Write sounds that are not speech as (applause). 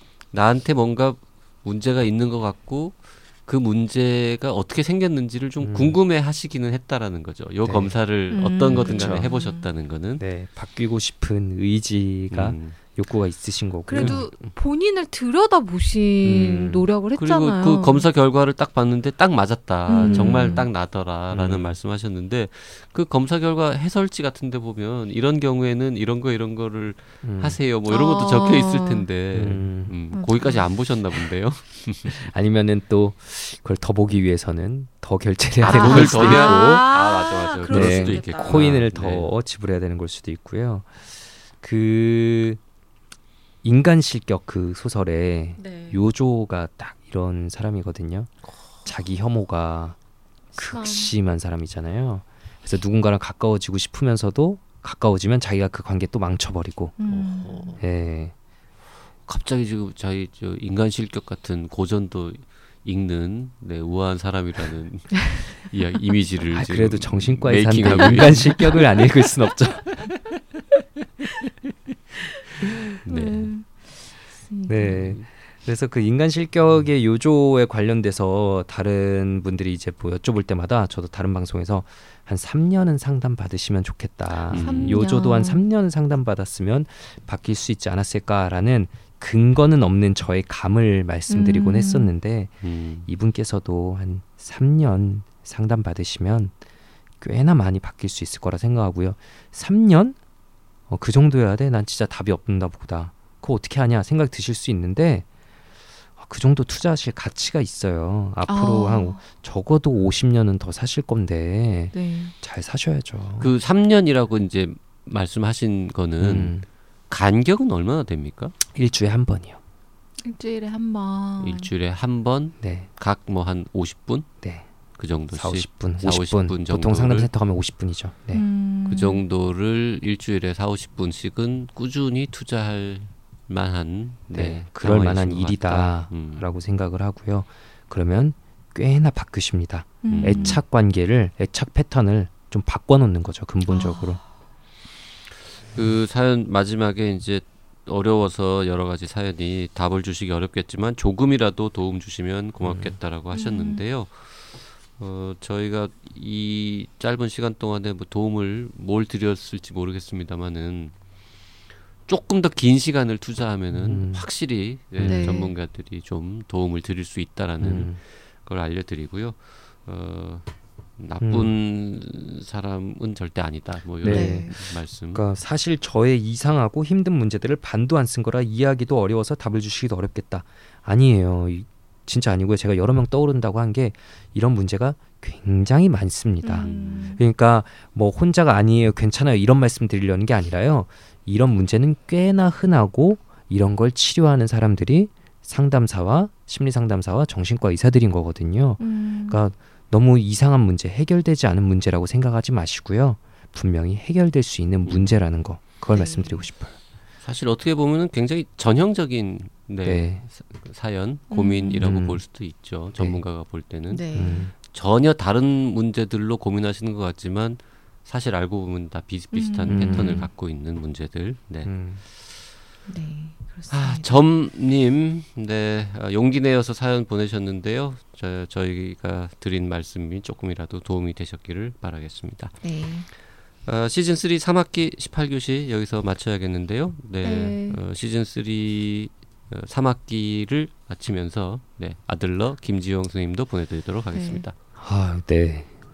나한테 뭔가 문제가 있는 것 같고 그 문제가 어떻게 생겼는지를 좀 음. 궁금해 하시기는 했다라는 거죠. 요 네. 검사를 음, 어떤 거든 간에 그쵸. 해보셨다는 거는. 네, 바뀌고 싶은 의지가 음. 욕구가 있으신 거고요. 그래도 본인을 들여다 보신 음. 노력을 했잖아요. 그리고 그 검사 결과를 딱 봤는데 딱 맞았다. 음. 정말 딱 나더라라는 음. 말씀하셨는데 그 검사 결과 해설지 같은 데 보면 이런 경우에는 이런 거 이런 거를 음. 하세요. 뭐 이런 것도 아. 적혀 있을 텐데. 음. 음, 맞아. 거기까지 안 보셨나 본데요. (laughs) 아니면은 또 그걸 더 보기 위해서는 더 결제를 해야 아, 되는 걸더 수도 있고 아, 맞아, 맞아. 그럴 그럴 수도 있겠다. 코인을 네. 더 지불해야 되는 걸 수도 있고요. 그 인간 실격 그 소설에 네. 요조가 딱 이런 사람이거든요. 자기 혐오가 참. 극심한 사람이잖아요. 그래서 누군가랑 가까워지고 싶으면서도 가까워지면 자기가 그 관계 또 망쳐버리고. 음. 어, 예. 갑자기 지금 저희 저 인간 실격 같은 고전도 읽는 네, 우아한 사람이라는 (laughs) 이야 이미지를 아, 지금 그래도 정신과에 산다 인간 실격을 안 읽을 순 없죠. (laughs) 네. 음. 네. 그래서 그 인간 실격의 요조에 관련돼서 다른 분들이 이제 뭐 여쭤볼 때마다 저도 다른 방송에서 한 3년은 상담 받으시면 좋겠다. 음. 삼 요조도 한 년. 3년 상담 받았으면 바뀔 수 있지 않았을까라는 근거는 없는 저의 감을 말씀드리곤 음. 했었는데 음. 이분께서도 한 3년 상담 받으시면 꽤나 많이 바뀔 수 있을 거라 생각하고요. 3년? 어, 그 정도여야 돼? 난 진짜 답이 없나 보다. 그거 어떻게 하냐 생각 드실 수 있는데 어, 그 정도 투자하실 가치가 있어요. 앞으로 아. 한 적어도 50년은 더 사실 건데 네. 잘 사셔야죠. 그 3년이라고 이제 말씀하신 거는 음, 간격은 얼마나 됩니까? 일주일에 한 번이요. 일주일에 한 번. 일주일에 한 번 네, 각 뭐 한 50분 네. 그 정도씩 4, 50분, 4, 50분. 50분 보통 정도를- 상담센터 가면 50분이죠. 네. 음. 그 정도를 일주일에 4, 50분씩은 꾸준히 투자할 만한 네, 네, 그럴 만한. 일이다라고 음. 생각을 하고요. 그러면 꽤나 바뀌십니다. 음. 애착 관계를 애착 패턴을 좀 바꿔 놓는 거죠 근본적으로. 그 사연 마지막에 이제 어려워서 여러 가지 사연이 답을 주시기 어렵겠지만 조금이라도 도움 주시면 고맙겠다라고 하셨는데요. 어, 저희가 이 짧은 시간 동안에 뭐 도움을 뭘 드렸을지 모르겠습니다만은 조금 더 긴 시간을 투자하면은 음. 확실히 예, 네. 전문가들이 좀 도움을 드릴 수 있다라는 음. 걸 알려드리고요. 어, 나쁜 사람은 절대 아니다. 뭐 이런 네. 말씀. 그러니까 사실 저의 이상하고 힘든 문제들을 반도 안 쓴 거라 이해하기도 어려워서 답을 주시기도 어렵겠다. 아니에요. 이- 진짜 아니고요. 제가 여러 명 떠오른다고 한 게 이런 문제가 굉장히 많습니다. 음. 그러니까 뭐 혼자가 아니에요, 괜찮아요 이런 말씀 드리려는 게 아니라요. 이런 문제는 꽤나 흔하고 이런 걸 치료하는 사람들이 상담사와 심리 상담사와 정신과 의사들인 거거든요. 음. 그러니까 너무 이상한 문제, 해결되지 않은 문제라고 생각하지 마시고요. 분명히 해결될 수 있는 문제라는 거 그걸 네. 말씀드리고 싶어요. 사실 어떻게 보면은 굉장히 전형적인 네, 네. 사연 고민이라고 음. 볼 수도 있죠. 전문가가 볼 때는 네. 음, 전혀 다른 문제들로 고민하시는 것 같지만 사실 알고 보면 다 비슷비슷한 음. 패턴을 음. 갖고 있는 문제들. 네. 음. 네. 그렇습니다. 아, 점님, 네, 아, 용기 내어서 사연 보내셨는데요. 저, 저희가 드린 말씀이 조금이라도 도움이 되셨기를 바라겠습니다. 네. 아, 시즌 3 3학기 18교시 여기서 마쳐야겠는데요. 네, 네. 어, 시즌 3 어, 3학기를 마치면서 네, 아들러 김지영 선생님도 보내드리도록 하겠습니다. 아, 네.